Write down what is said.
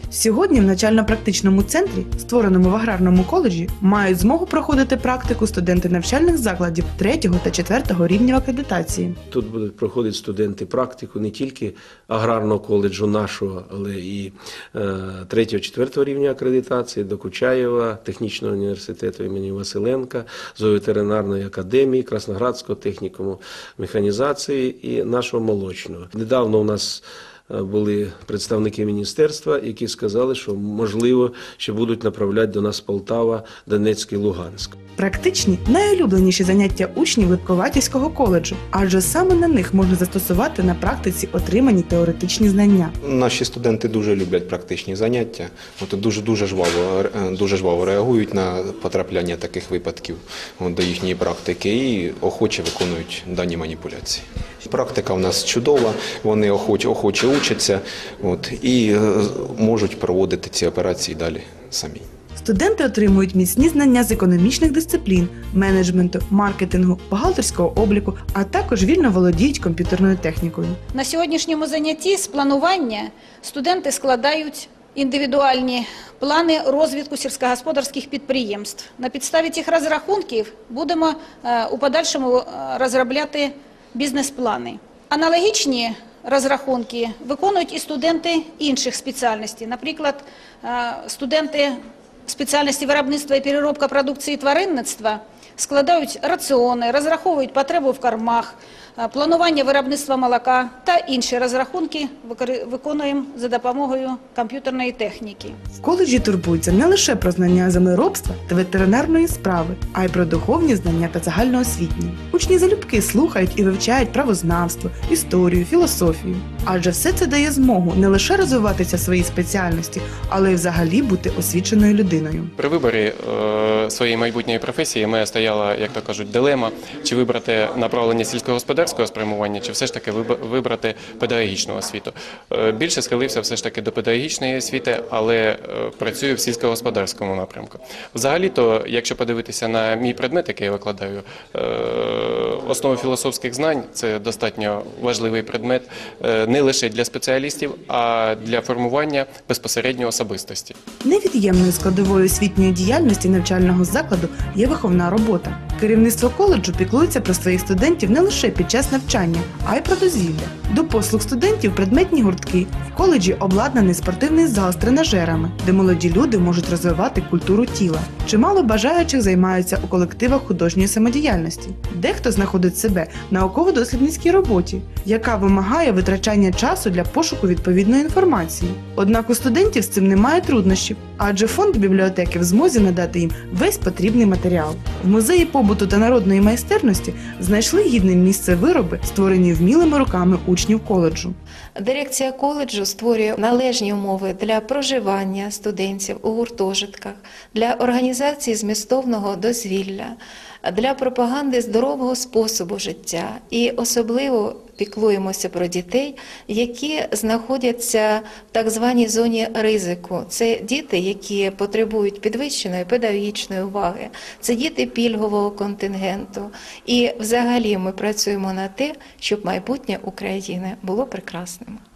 Сьогодні в навчально-практичному центрі, створеному в аграрному коледжі, мають змогу проходити практику студенти навчальних закладів 3 та 4 рівнів акредитації. Тут будуть проходити студенти практику не тільки аграрного коледжу нашого, але і е, 3-4 рівня акредитації, Докучаєва, технічного університету імені Василенка, зооветеринарної академії, Красноградського технікуму механізації і нашого молочного. Недавно у нас е, були представники міністерства, які сказали, що можливо ще будуть направляти до нас Полтава, Донецьк і Луганськ. Практичні найулюбленіші заняття учнів Липковатівського коледжу, адже саме на них можна застосувати на практиці отримані теоретичні знання. Наші студенти дуже люблять практичні заняття. От дуже дуже жваво е, дуже жваво реагують на потрапляння таких випадків от, до їхньої практики і охоче виконують дані маніпуляції. Практика у нас чудова, вони охоче, охоче учаться от, і е, можуть проводити ці операції далі самі. Студенти отримують міцні знання з економічних дисциплін, менеджменту, маркетингу, бухгалтерського обліку, а також вільно володіють комп'ютерною технікою. На сьогоднішньому занятті з планування студенти складають індивідуальні плани розвитку сільськогосподарських підприємств. На підставі цих розрахунків будемо е, у подальшому е, розробляти бізнес-плани. Аналогічні розрахунки виконують і студенти інших спеціальностей. Наприклад, е, студенти спеціальності виробництва і переробка продукції тваринництва складають раціони, розраховують потребу в кормах, е, планування виробництва молока та інші розрахунки виконуємо за допомогою комп'ютерної техніки. В коледжі турбуються не лише про знання землеробства та ветеринарної справи, а й про духовні знання та загальноосвітні. Учні залюбки слухають і вивчають правознавство, історію, філософію. Адже все це дає змогу не лише розвиватися в своїй спеціальності, але й взагалі бути освіченою людиною. При виборі е, своєї майбутньої професії моя стояла, як то кажуть, дилема, чи вибрати направлення сільськогосподарського спрямування, чи все ж таки виб- вибрати педагогічну освіту. Е, більше схилився все ж таки до педагогічної освіти, але е, працюю в сільськогосподарському напрямку. Взагалі-то, якщо подивитися на мій предмет, який я викладаю, е, основи філософських знань це достатньо важливий предмет е, не лише для спеціалістів, а для формування безпосередньо особистості. Невід'ємною складовою освітньої діяльності навчального закладу є виховна робота. Керівництво коледжу піклується про своїх студентів не лише під час навчання, а й про дозвілля. До послуг студентів предметні гуртки. В коледжі обладнаний спортивний зал з тренажерами, де молоді люди можуть розвивати культуру тіла. Чимало бажаючих займаються у колективах художньої самодіяльності. Дехто знаходить себе в науково-дослідницькій роботі, яка вимагає витрачання часу для пошуку відповідної інформації. Однак у студентів з цим немає труднощів, адже фонд бібліотеки в змозі надати їм весь потрібний матеріал. В музеї побуту та народної майстерності знайшли гідне місце вироби, створені вмілими руками учнів коледжу. Дирекція коледжу створює належні умови для проживання студентів у гуртожитках, для організації змістовного дозвілля, для пропаганди здорового способу життя і особливо піклуємося про дітей, які знаходяться в так званій зоні ризику. Це діти, які потребують підвищеної педагогічної уваги, це діти пільгового контингенту. І взагалі ми працюємо на те, щоб майбутнє України було прекрасним.